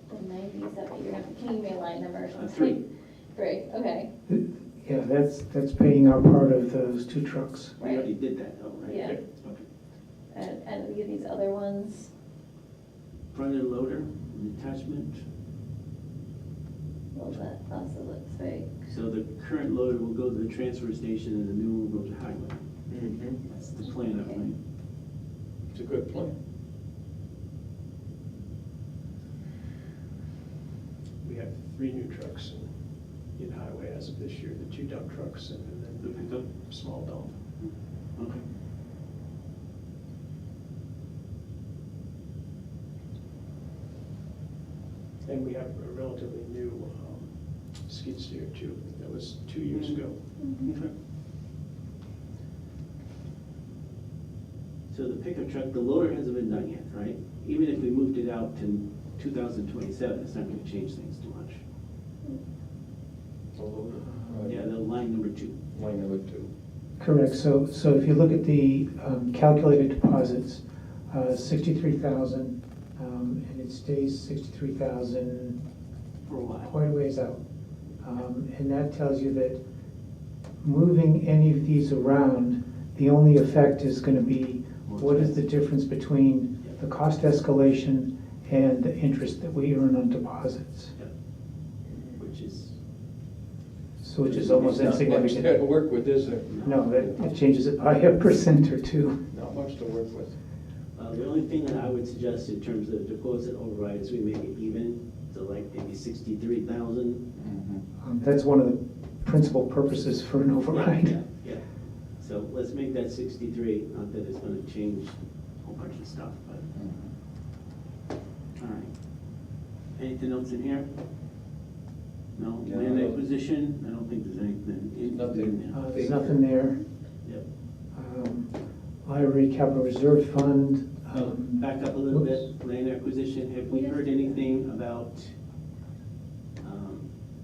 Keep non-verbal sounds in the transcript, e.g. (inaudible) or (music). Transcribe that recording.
The nineties up here, can you give me a line number or Uh, something? Three, Three, okay, Yeah, that's, that's paying our part of those two trucks. we already did that though, right? Yeah. Okay. and, and we get these other ones, Front end loader, detachment, well, that also looks like, so the current loader will go to the transfer station and the new one will go to highway. Mm-hmm. That's the plan, I think. It's a good plan. We have three new trucks in, in highway as of this year, the two dump trucks and The then pickup, the small dump. okay. And we have a relatively new um, skid steer too, that was two years ago. Okay. So the pickup truck, the loader hasn't been done yet, right? Even if we moved it out to two thousand twenty-seven, it's not gonna change things too much. Yeah, the line number two. Line number two. Correct, so, so if you look at the um, calculated deposits, uh, 63,000, um, and it stays 63,000 For a while. quite a ways out. Um, And that tells you that moving any of these around, the only effect is going to be, what is the difference between the cost escalation and the interest that we earn on deposits? Which is, So which is almost There's not much insignificant. there to (laughs) work with, uh, is there? No, that it changes it by a percent or two. Not much to work with. uh, the only thing that I would suggest in terms of deposit override is we make it even, so like maybe sixty-three thousand. Um, That's one of the principal purposes for an override. Yeah, so let's make that sixty-three, not that it's gonna change a whole bunch of stuff, but, all right. Anything else in here? No, Yeah. land acquisition, I don't think there's anything. in- Nothing. in there. Uh, There's nothing there. Yep. Um, Library Capital Reserve Fund. Uh, um, Back up a little whoops. bit, land acquisition, have we Yes. heard anything about, um,